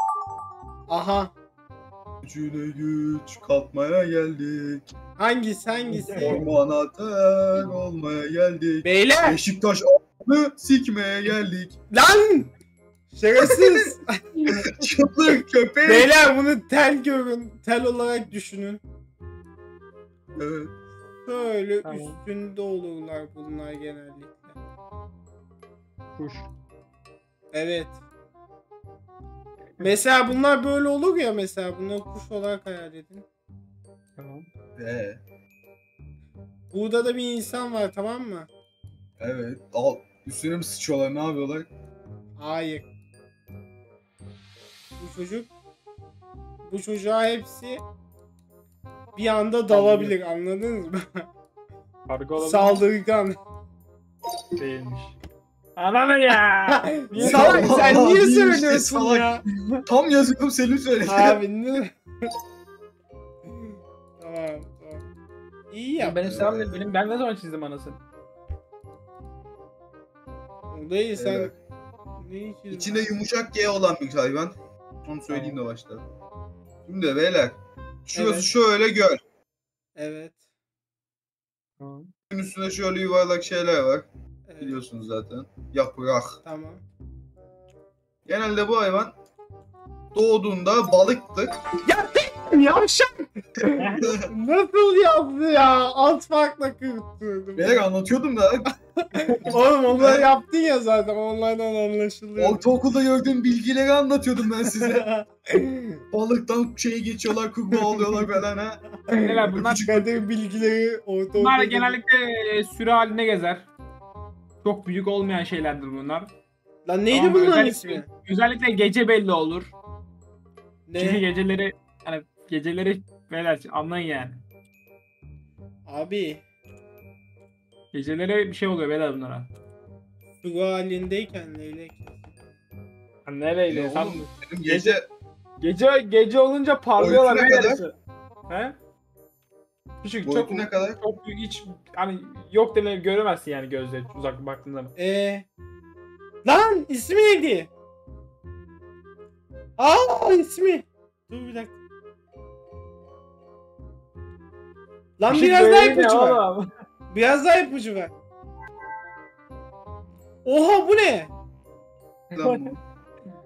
Aha. Gücüne güç katmaya geldik. Hangisi hangisi? Ormana ter olmaya geldik. Beyler. Beşiktaş a**ını sikmeye geldik. Lan! Şerefsiz. Çıplak köpek. Beyler bunu tel görün. Tel olarak düşünün. Evet. Böyle Tamam. üstünde olurlar bunlar genellikle. Kuş. Evet. Mesela bunlar böyle olur ya mesela. Bunları kuş olarak hayal edin. Tamam. Ee, Burada da bir insan var tamam mı? evet. Al. Üstüne mi sıçıyorlar ne yapıyorlar? Hayır. Bu çocuk bu çocuğa hepsi bir anda dalabilir anladınız mı? Karga olabilir. Saldırgan. Değilmiş. Ananı ya. Niye salak sen niye Değil işte, söylüyorsun salak. ya? Tam yazıyordum Selim söyledi. Abi ne? tamam tamam. İyi Ya benim selam değil. Benim ben ne zaman çizdim anasını? Değil sen. Evet. Ne için? İçinde yumuşak G olan bir hayvan. Onu söyleyeyim de başta. Şimdi beyler. Şurası Evet. şöyle göl. Evet. Tamam. Üstünde şöyle yuvarlak şeyler var. evet. Biliyorsunuz zaten. Yaprak. Tamam. Genelde bu hayvan doğduğunda balıktı. Yavşak. Nasıl yazdı ya? Alt farkla kırptırdım. Beyler anlatıyordum da. Oğlum onları yaptın ya zaten onlardan anlaşılıyor. Ortaokulda gördüğüm bilgileri anlatıyordum ben size. Balıktan şeye geçiyorlar, kurbağa oluyorlar falan ha. Beyler bunlar, Kadir bilgileri ortaokulda. bunlar genellikle e, sürü halinde gezer. Çok büyük olmayan şeylerdir bunlar. Lan neydi Tamam, bunların özellikle- ismi? Özellikle gece belli olur. Çünkü Ne? geceleri hani geceleri beyler anlayın yani. Abi. Geceleri bir şey oluyor beyler bunlara. Su halindeyken leylek. Hani nereyle? Ya Sen- oğlum, Benim gece Gece gece olunca parlıyorlar Boyutu ne beyler. kadar? He? Küçük çok ne kadar? çok büyük hiç hani yok denen göremezsin yani gözle uzak baktığın zaman. Ee. Lan ismi neydi? Aa ismi. Dur bir dakika. Lan Küçük biraz daha ipucu ne oğlum? Biraz daha ipucu ver. Oha bu ne?